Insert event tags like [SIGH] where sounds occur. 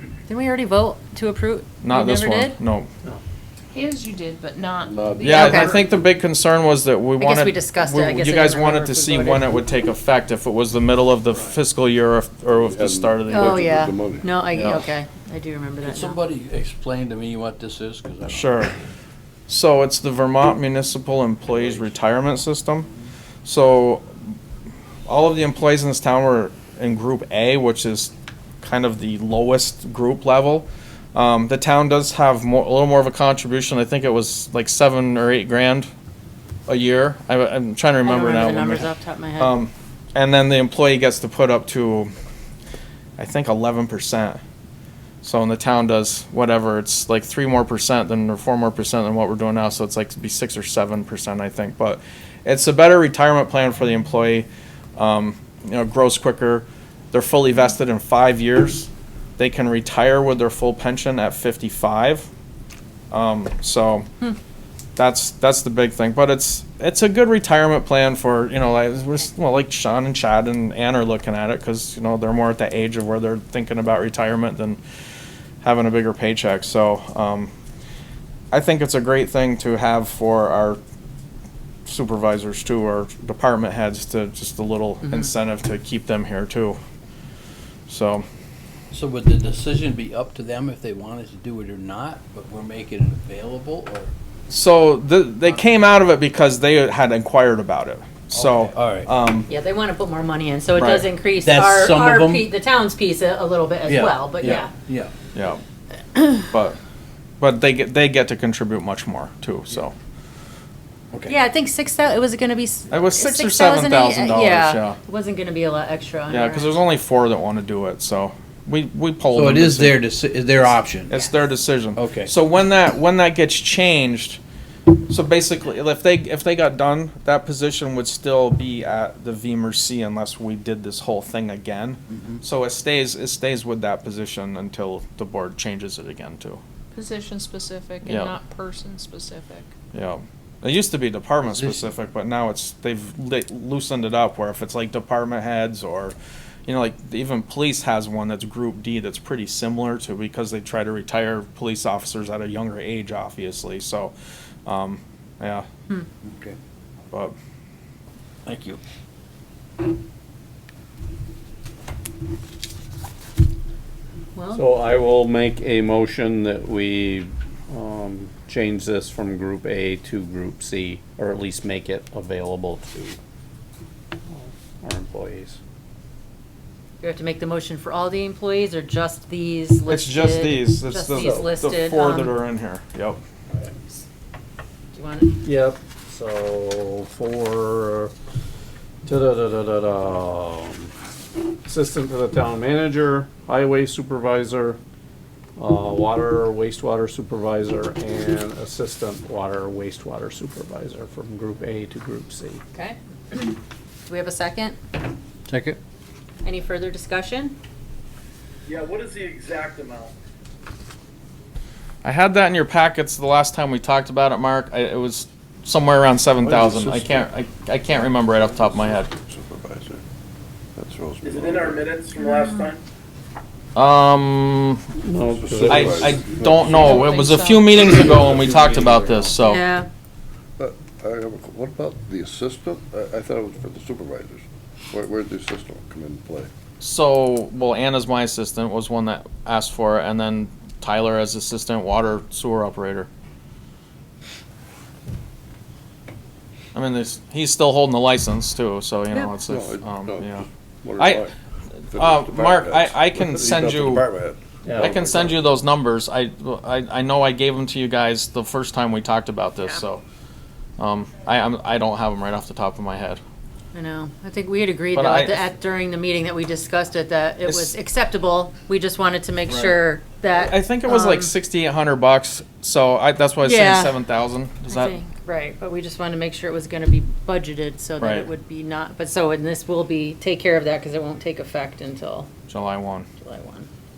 Didn't we already vote to approve? Not We this never one, did? no. His you did, but not. Not- the Yeah, Okay. I other. think the big concern was that we guess wanted. we discussed it. I we- guess You I guys don't wanted remember to if we see voted. when it would take effect, if it was the middle of the fiscal year or if- or if the start of the year. Oh, Budget yeah. with the money. No, I, Yeah. okay, I do remember Could that now. somebody explain to me what this is? 'Cause I don't- Sure. So it's the Vermont Municipal Employees Retirement System. So all of the employees in this town were in Group A, which is kind of the lowest group level. Um, the town does have more, a little more of a contribution. I think it was like seven or eight grand a year. I, I'm trying to I don't remember now. remember the numbers off the top of my head. Um, and then the employee gets to put up to, I think, eleven percent. So when the town does whatever, it's like three more percent than, or four more percent than what we're doing now, so it's like to be six or seven percent, I think, but it's a better retirement plan for the employee. Um, you know, grows quicker, they're fully vested in five years, they can retire with their full pension at fifty-five. Um, so, that's that's the big thing. But it's it's a good retirement plan for you know like we're, s- well like Sean and Chad and Ann are looking at it because you know they're more at the age of where they're thinking about retirement than having a bigger paycheck. So um, I think it's a great thing to have for our supervisors too or department heads to just a little incentive to keep them here too. So So would the decision be up to them if they wanted to do it or not, but we're making it available or? so the, they came out of it because they had inquired about it. So um, Okay, All right. Yeah, they want to put more money in, so it does Right. increase That's our, some of our, them. pe- the town's piece a a little bit as well, but yeah. Yeah. Yeah. [COUGHS] But, but they get, they get to contribute much more too, so. Okay. Yeah, I think six thousand. it was gonna be. s- It was six or $6,000, $7,000, yeah. It wasn't gonna be a lot extra on Yeah, our because end. there's only four that want to do it, so we, we polled. So them it to is see- their, deci- is their option. It's their decision. Okay. So when that, when that gets changed, so basically, if they, if they got done, that position would still be at the VMRC unless we did this whole thing Mm-hmm. again. So it stays, it stays with that position until the board changes it again too. Position specific and Yeah. not person specific. Yeah. It used to be department Position. specific, but now it's, they've li- loosened it up where if it's like department heads or, you know, like even police has one that's group D that's pretty similar to, because they try to retire police officers at a younger age, obviously, so, um, yeah, Okay. but, Thank you. Well, So I will make a motion that we, um, change this from group A to group C, or at least make it available to um, our employees. you have to make the motion for all the employees or just these listed? it's just these, it's Just the, these the listed, four that um, are in here, yep. Do you want it? Yep, so for, da-da-da-da-da-da, assistant to the town manager, highway supervisor, uh, water wastewater supervisor, and assistant water wastewater supervisor from group A to group C. Okay. Do we have a second? Second. Any further discussion? Yeah, what is the exact amount? I had that in your packets the last time we talked about it, Mark, I, it was somewhere around seven thousand, I can't, I, I can't remember right off the top of my head. Supervisor. That's Is it in our minutes from last time? Um, No, I, Right. I don't know. It was a few meetings ago when we talked about this, so. Yeah. What about the assistant? I, I thought it was for the supervisors. Where, where'd the assistant come in and play? So, well, Anna's my assistant, was one that asked for it, and then Tyler as assistant water sewer operator. I mean, this, he's still holding the license too, so, you know, it's, No, if, it- um, no, yeah. just wondered I- why. If it was uh, department Mark, I- heads. I can He's send not the you- department head. I can send you those numbers. I, I, I know I gave them to you guys the first time we talked about this, so. Um, I, I'm, I don't have them right off the top of my head. I know. I think we had agreed But though, at I- the- at, during the meeting that we discussed it, that it It's- was acceptable. We just wanted to make sure that. I think it was um, like sixty-eight hundred bucks, so I, that's why I was Yeah. saying seven thousand. Is I that? think, Right, but we just wanted to make sure it was gonna be budgeted so that Right. it would be not, but so, and this will be, take care of that because it won't take effect until July one, July one.